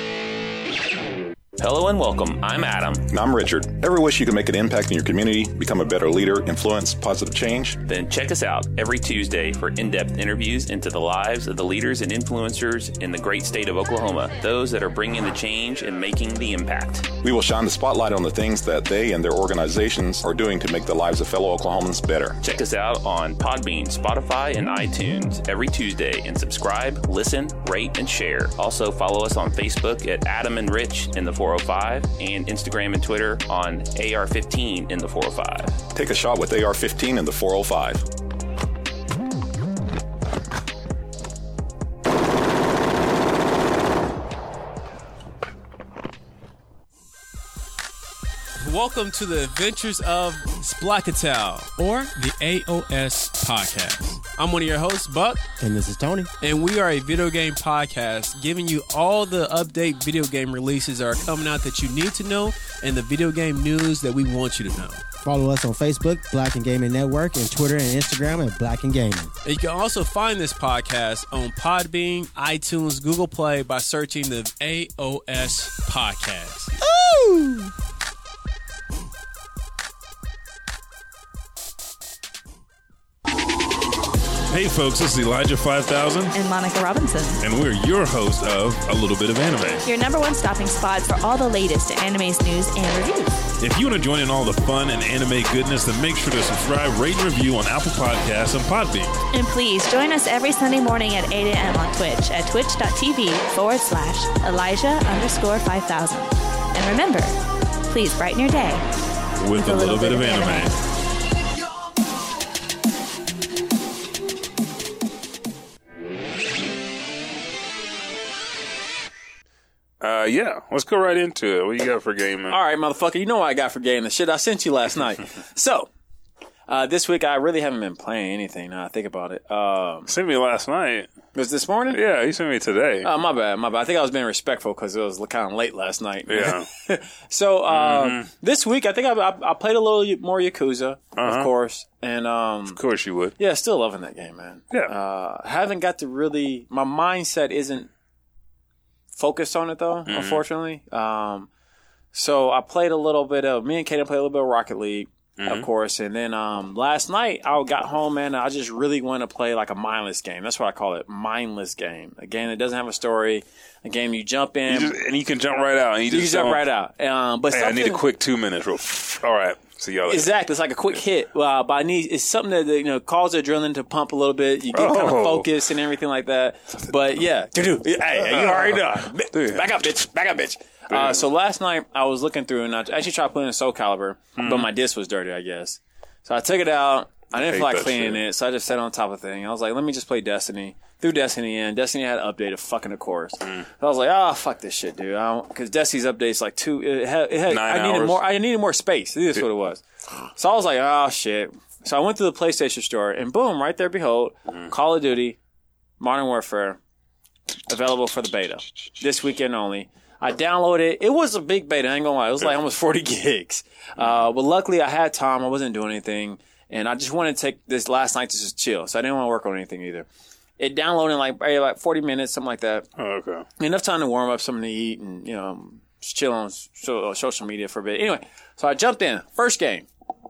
Hello and welcome. I'm Adam. And I'm Richard. Ever wish you could make an impact in your community, become a better leader, influence positive change? Then check us out every Tuesday for in depth interviews into the lives of the leaders and influencers in the great state of Oklahoma, those that are bringing the change and making the impact. We will shine the spotlight on the things that they and their organizations are doing to make the lives of fellow Oklahomans better. Check us out on Podbean, Spotify, and iTunes every Tuesday and subscribe, listen, rate, and share. Also, follow us on Facebook at Adam and Rich in the 405 and Instagram and Twitter on AR15 in the 405. Take a shot with AR 15 in the 405. Welcome to the adventures of Splackatel, or the AOS podcast. I'm one of your hosts, Buck, And this is Tony. and we are a video game podcast giving you all the update video game releases that are coming out that you need to know and the video game news that we want you to know. Follow us on Facebook, Blacken Gaming Network, and Twitter and Instagram at Blacken Gaming. And you can also find this podcast on Podbean, iTunes, Google Play by searching the AOS podcast. Hey, folks, this is Elijah 5000, and Monica Robinson. and we're your host of A Little Bit of Anime. Your number one stopping spot for all the latest anime's news and reviews. If you want to join in all the fun and anime goodness, then make sure to subscribe, rate, and review on Apple Podcasts and Podbean. And please join us every Sunday morning at 8 a.m. on Twitch at twitch.tv forward slash Elijah underscore 5000. And remember, please brighten your day With, a, little, bit, of anime. Uh, yeah, let's go right into it. What you got for gaming? All right, motherfucker. You know what I got for game? The shit I sent you last night. so, uh, this week I really haven't been playing anything. Now I think about it. Um, sent me last night. Was this morning? Yeah, you sent me today. Oh, my bad, my bad. I think I was being respectful because it was kind of late last night. Yeah. so uh, Mhm. this week I think I, I, I played a little more Yakuza, Uh-huh. of course, and um, of course you would. yeah, still loving that game, man. Yeah. Uh, haven't got to really. My mindset isn't focused on it though, Mhm. unfortunately. Um, so I played a little bit of. Me and Kaden played a little bit of Rocket League, Mhm. of course, and then um, last night I got home and I just really want to play like a mindless game. That's what I call it, mindless game. A game that doesn't have a story. A game you jump in. You just, and you can jump right out. And you, You just can jump right out. Um, but Hey, I need a quick two minutes. Real. All right. Later. Exactly, it's like a quick hit. Uh, but I need it's something that you know causes the adrenaline to pump a little bit. You get kind of Oh. focused and everything like that. But yeah, hey, you already know. Back up, bitch. Back up, bitch. Uh, so last night I was looking through and I actually tried playing a Soul Calibur, but my disc was dirty, I guess. So I took it out. I didn't Hate feel like cleaning shit. it, so I just sat on top of the thing. I was like, let me just play Destiny. Threw Destiny in. Destiny had an update of fucking the course. Mm. So I was like, oh fuck this shit, dude. I Because Destiny's update's like two. It had, it had, I needed hours. more. I needed more space. This is what it was. So I was like, oh shit. So I went to the PlayStation store and boom, right there, behold, Mm-hmm. Call of Duty, Modern Warfare, available for the beta this weekend only. I downloaded it. It was a big beta. I ain't gonna lie. It was like almost 40 gigs. Uh, but luckily I had time. I wasn't doing anything. And I just wanted to take this last night to just chill. So I didn't want to work on anything either. It downloaded in like, like 40 minutes, something like that. Oh, okay. Enough time to warm up, something to eat, and, you know, just chill on so, social media for a bit. Anyway, so I jumped in. First game.